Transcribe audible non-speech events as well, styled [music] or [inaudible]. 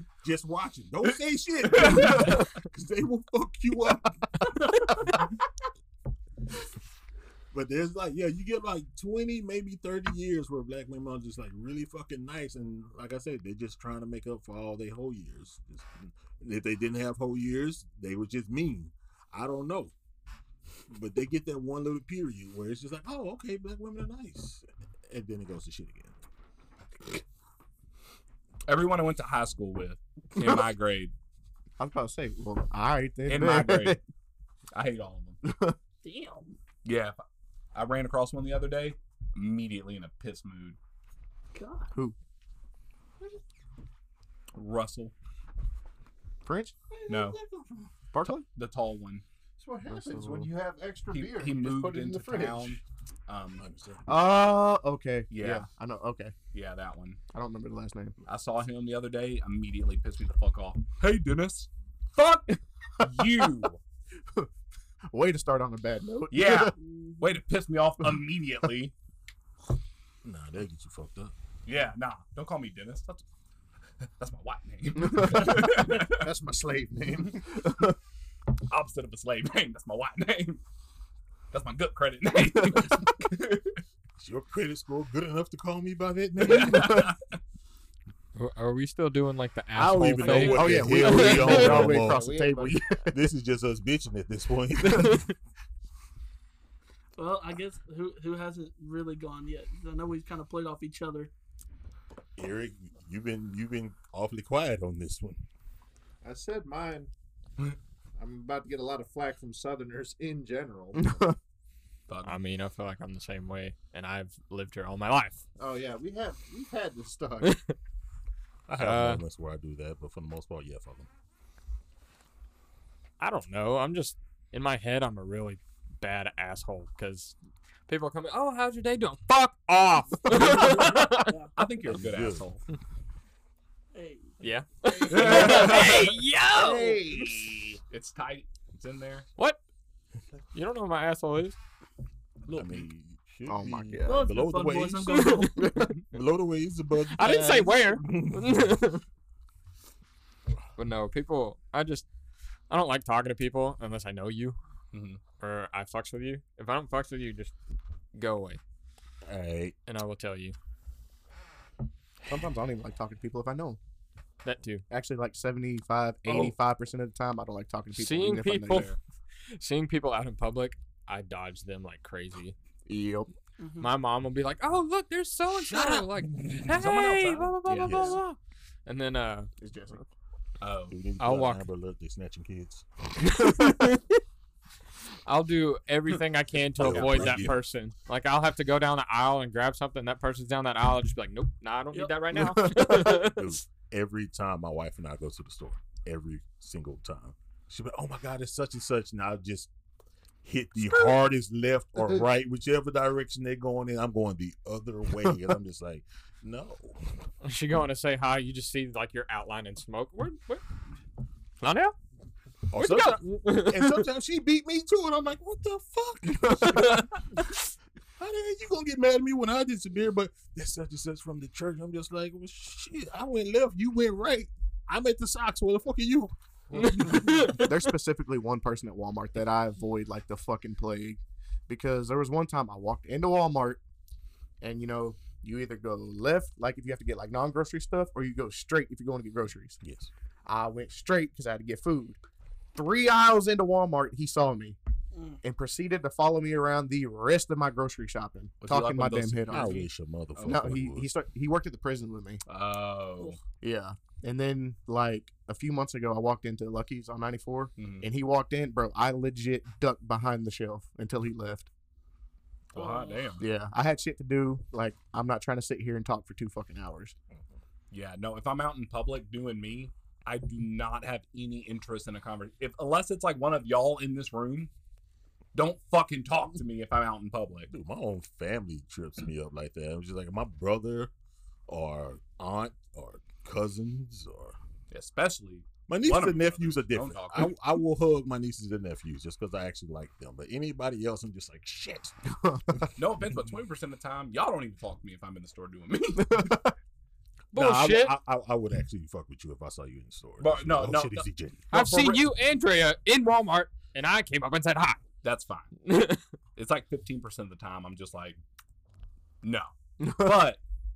Just watching. Don't say shit because they will fuck you up. But there's like, yeah, you get like 20, maybe 30 years where black women are just like really fucking nice. And like I said, they're just trying to make up for all their whole years. Just- if they didn't have whole years, they were just mean. I don't know. But they get that one little period where it's just like, oh, okay, black women are nice. And then it goes to shit again. [laughs] Everyone I went to high school with [laughs] in my grade. I was about to say, well, all right then. In [laughs] my grade. I hate all of them. Damn. Yeah. if I- I ran across one the other day, immediately in a piss mood. God. Russell. [laughs] French, No, Barclay. the tall one. That's what happens Russell. when you have extra He, beer. he you just moved put it in into the fridge. town. Um, I understand. Oh, okay. Yeah. I know. Okay, yeah, that one. I don't remember the last name. I saw him the other day, immediately pissed me the fuck off. Hey, Dennis. [laughs] Fuck you. Way to start on a bad note. Yeah. Way to piss me off immediately. Nah, they'll get you fucked up. Yeah, nah. Don't call me Dennis. That's, that's my white name. [laughs] That's my slave name. Opposite of a slave name. That's my white name. That's my good [laughs] credit name. Is your credit score good enough to call me [laughs] by that name? W- Are we still doing like the I don't asshole even know thing? what- oh yeah, we Yeah, we we [laughs] all- all we way all- across the we table. about- this is just us bitching at this point. [laughs] Well, I guess who who hasn't really gone yet? 'Cause I know we've kind of played off each other. Eric, you've been you've been awfully quiet on this one. I said mine. I'm about to get a lot of flack from Southerners in [laughs] general. Fuck. I mean, I feel like I'm the same way, and I've lived here all my life. oh yeah, we have we've had this [laughs] talk. [laughs] I have Uh, moments where I do that, but for the most part, yeah, fuck 'em. I don't know. I'm just in my head. I'm a really bad asshole because people are coming. Oh, how's your day doing? Fuck [laughs] off. [laughs] I think you're a good Yeah. asshole. Hey, yeah. hey, yo. It's tight. It's in there. What? You don't know what my asshole is? I mean, should Oh my be god. well, it's below been the fun, boys. waist, I'm going home. [laughs] below the waist, above. The I didn't say thighs. [laughs] where. but no, people. I just I don't like talking to people unless I know you Mhm. or I fucks with you. If I don't fucks with you, just go away, All right, and I will tell you Sometimes I don't even like talking to people if I know 'em. that too. Actually, like 75, Oh. 85 percent of the time, I don't like talking to people. seeing even if I know people, you. seeing people out in public, I dodge them like crazy. Yep. Mhm. My mom will be like, "Oh, look, there's so and so," like, Someone "Hey, outside? blah blah blah blah Yeah. blah Yes. blah," and then uh, It's Jesse. Oh. Do we need to I'll put out walk- an Amber alert? They snatching kids. I'll do everything I can [laughs] to Oh, yeah, avoid right, that yeah. person. Like I'll have to go down the aisle and grab something. That person's down that aisle. I'll just be like, nope, nah, I don't Yep. need that right now. [laughs] Dude, every time my wife and I go to the store, every single time, she'll be, "Oh my god, it's such and such," and I'll just hit the hardest left or right, whichever direction they're going in. I'm going the other way, and I'm just like, no. She going to say hi. You just see like your outline in smoke. Where, where? Not now. Or Where'd you sometimes, go? and sometimes she beat me too, and I'm like, what the fuck? [laughs] How the hell you gonna get mad at me when I disappear? But that's such and such from the church. I'm just like, well, shit. I went left, you went right. I'm at the socks. Where the fuck are you? There's specifically one person at Walmart that I avoid like the fucking plague because there was one time I walked into Walmart and you know, you either go left, like if you have to get like non grocery stuff, or you go straight if you're going to get groceries. Yes. I went straight because I had to get food. Three aisles into Walmart, he saw me Mm. and proceeded to follow me around the rest of my grocery shopping, Was he like talking one my of damn those- head I off. wish a motherfucker. No, he would. he start, he worked at the prison with me. Oh. Yeah, and then like a few months ago, I walked into Lucky's on 94, Mhm. and he walked in, bro. I legit ducked behind the shelf until he left. Well, hot damn. Yeah, I had shit to do. Like I'm not trying to sit here and talk for two fucking [laughs] hours. Yeah, no, if I'm out in public doing me, I do not have any interest in a conversation. If unless it's like one of y'all in this room, don't fucking talk to me if I'm out in public. Dude, my own family trips me up like that. I'm just like my brother, or aunt, or cousins, or Especially my nieces One of and my nephews are brothers. Don't different. talk to I, I will hug my nieces and nephews just because I actually like them. But anybody else, I'm just like shit. no offense, but twenty percent of the time, y'all don't even talk to me if I'm in the store doing me. [laughs] No, I, Bullshit. I, I- I would actually fuck with you if I saw you in the store. But Just no, like, no, shit, no. is he Jimmy? No, I've for seen real. you, Andrea, in Walmart, and I came up and said [laughs] hi. That's fine. It's like fifteen percent of the time I'm just like, no. But